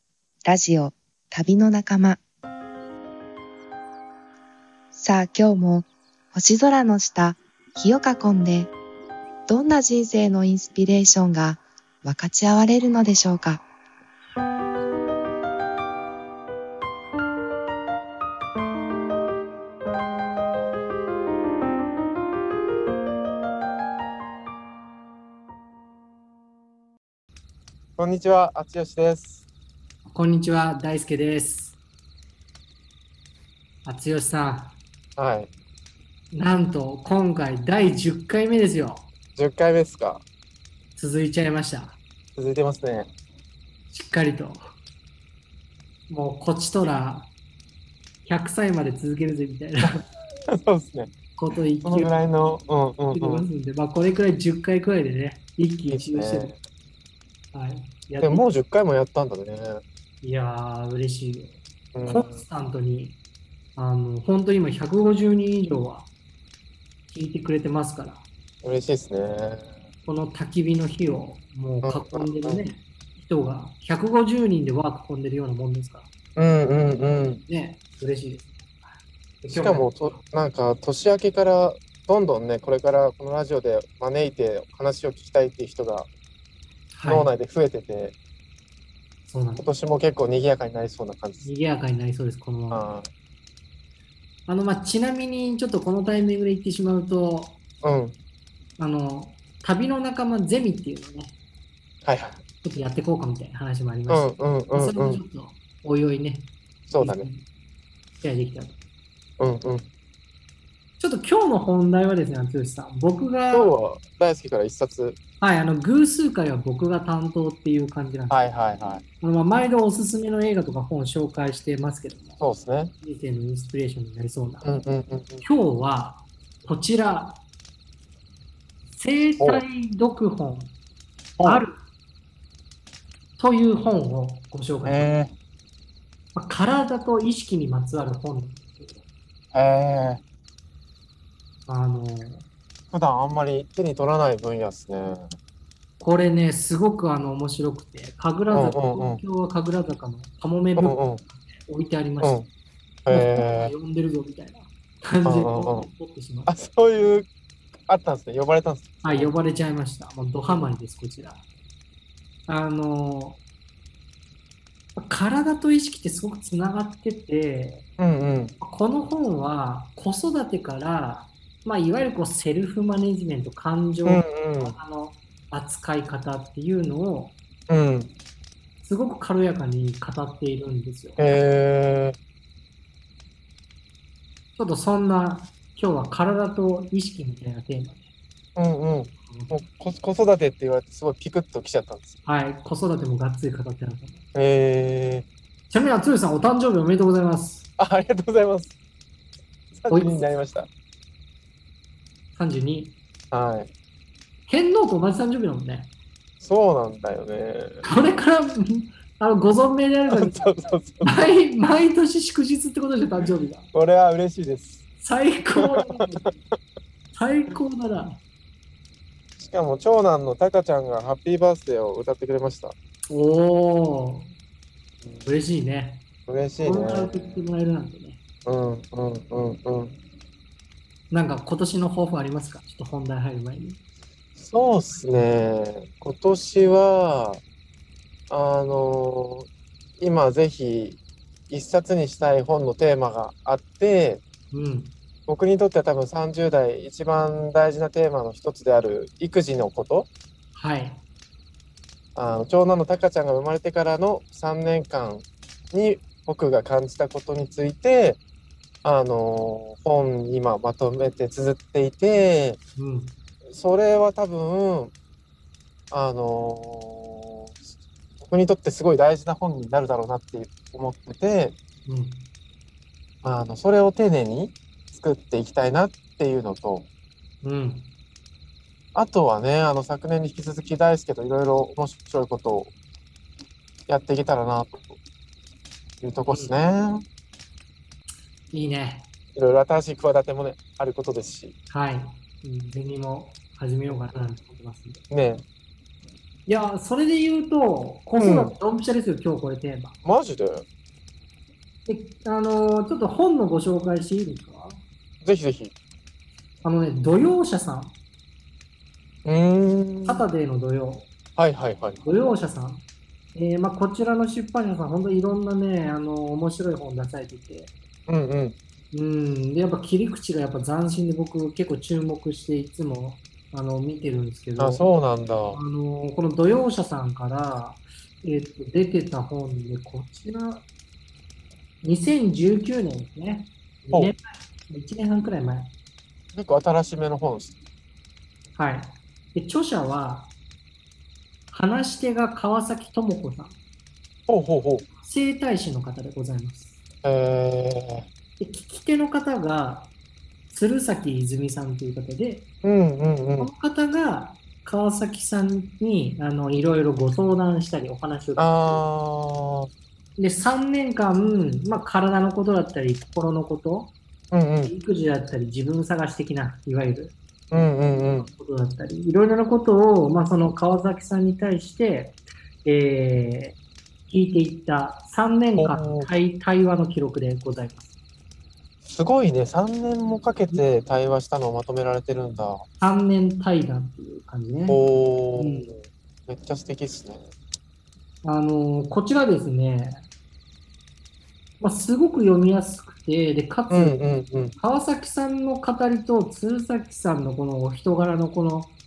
ラジオ旅の仲間さあ今日も星空の下火を囲んでどんな人生のインスピレーションが分かち合われるのでしょうかこんにちは、あつよしです。こんにちは、大輔です。あつよしさはい、ん、なんと今回第10回目ですよ。 10回目ですか。続いちゃいました。続いてますね。 しっかりと。もうこちとら100歳まで続けるぜみた いなそうですね。こと言ってこのぐらいの、うんうんまうすん。んで、まあこれくらい10回くらいでね、一喜一憂していいるで。はい。やっでももう10回もやったんだね。いやー、嬉しいよ。うん、コンスタントに、あの、本当に今150人以上は聞いてくれてますから、嬉しいですね。この焚き火の火をもう囲んでるね、人が150人でワーク囲んでるようなもんですから、うんうんうん。ね、嬉しいです。しかもと、なんか年明けからどんどんね、これからこのラジオで招いて話を聞きたいっていう人が今日脳も、はい、内で増えてて、そうなんで今す。年も結構賑やかになりそうな感じです。賑やかになりそうです、このまま。ああの、まあ、ちなみに、ちょっとこのタイミングで言ってしまうと、ーうん。あの、旅の仲間ゼミっていうのをね、はいはい。ちょっとやっていこうかみたいな話もありうましんた。うんまあうそれもんうちょん。っと、おいおいね、そうだね。。期待できたらとうんうん。今ちょっと今日の本題はですね、剛さん、僕が、日は大好きから一冊。はい、あの偶数回は僕が担当っていう感じなんです、はいはいはい。あのまあ毎度おすすめの映画とか本紹介してますけども、そうですね。人生のインスピレーションになりそうな。うんうんうんうん。今日は、こちら、生体読本あるという本をご紹介しますえまあ体と意識にまつわる本なんですけど、ー、えー、あの普段あんまり手に取らない分野ですね。これね、すごくあの面白くて、神楽坂、うんうんうん東京は神楽坂のかもめう文ん庫うん。うん。に置いてありました。もうえー、読んでるぞみたいな感じでうんうんうん取ってしまっあ、そういう、あったんですね。呼ばれたんですね。た。はい、呼ばれちゃいました。もうドハマりです、こちら。あの、体と意識ってすごくつながってて、うんうん。この本は子育てから、まあ、いわゆるこうセルフマネジメント、感情うんの扱い方っていうのを、うん。うん。すごく軽やかに語っているんですよ。ちえょっとそんな、今日は体と意識みたいなテーマで。ー、うんうん。もうこ子育てって言われてすごいピクッときちゃったんです。はい、子育てもがっつり語ってあると思うえー、ちなみに、あつよさん、お誕生日おめでとうございます。あありがとうございます。おい32になりました。 32。はい。天皇と同じ誕生日だもんね。そうなんだよね。 これから、あのご存命であれそばうそうそう。毎、毎年祝日ってことでしょ、誕生日が。これは嬉しいです。最高だな。最高だな。しかも長男のタカちゃんがハッピーバースデーを歌ってくれました。おー、嬉しいね。嬉しいね。こんな送ってもらえるなんてね。うんうんうんうん。なんか今年の抱負ありますかちょっと本題入る前に。そうっすね。今年は、あの、今ぜひ一冊にしたい本のテーマがあって、うん。僕にとっては多分30代一番大事なテーマの一つである育児のこと。はい。あの、長男のタカちゃんが生まれてからの3年間に僕が感じたことについて、あの、本今まとめて綴っていて、うん。それは多分、あのー僕にとってすごい大事な本になるだろうなって思ってて、うん。あの、それを丁寧に作っていきたいなっていうのと、うん。あとはね、あの、昨年に引き続き大輔といろいろ面白いことをやっていけたらな、というとこですね。いいね。いろいろ新しい企てもね、あることですし、はい。うんゼミも始めようかななんて思ってますんで。ね、いや、それで言うと、子育てドンピシャですよ、今日これテーマ。マジでで、あのーちょっと本のご紹介していいですかぜひぜひ。あのね、土曜社さん、うーん。サタデーの土曜、はいはいはい。土曜社さん、えーまあ、こちらの出版社さん、本当にいろんなね、あのー面白い本出されてて、うんうん。うん、でやっぱ切り口がやっぱ斬新で、僕、結構注目して、いつもあの見てるんですけど、あ、そうなんだ。あのこの土曜社さんから、えっと出てた本で、こちら、2019年ですね。ほ2う年前、1年半くらい前。結構新しめの本です。はい。で著者は、話し手が川崎智子さん、ほうほうほう。整体師の方でございます。えで聞き手の方が、鶴崎泉さんという方で、ー。うんうんうこんの。方が川崎さんにあのいろいろご相談したりお話を聞あいてで3年間、まあ、体のことだったり心のことー。うんうん。育児だったり自分探し的ないわゆるうんうんうん。ことだったりいろいろなことを、まあ、その川崎さんに対して、えー聞いていった3年間の対対話の記録でございます。すごいね。3年もかけて対話したのをまとめられてるんだ。 3年対談っていう感じね。おー。うんめっちゃ素敵っすね。あのこちらですね、まあ、すごく読みやすくて、でかつ、うんうんうん。川崎さんの語りと鶴崎さんのこのお人柄のこの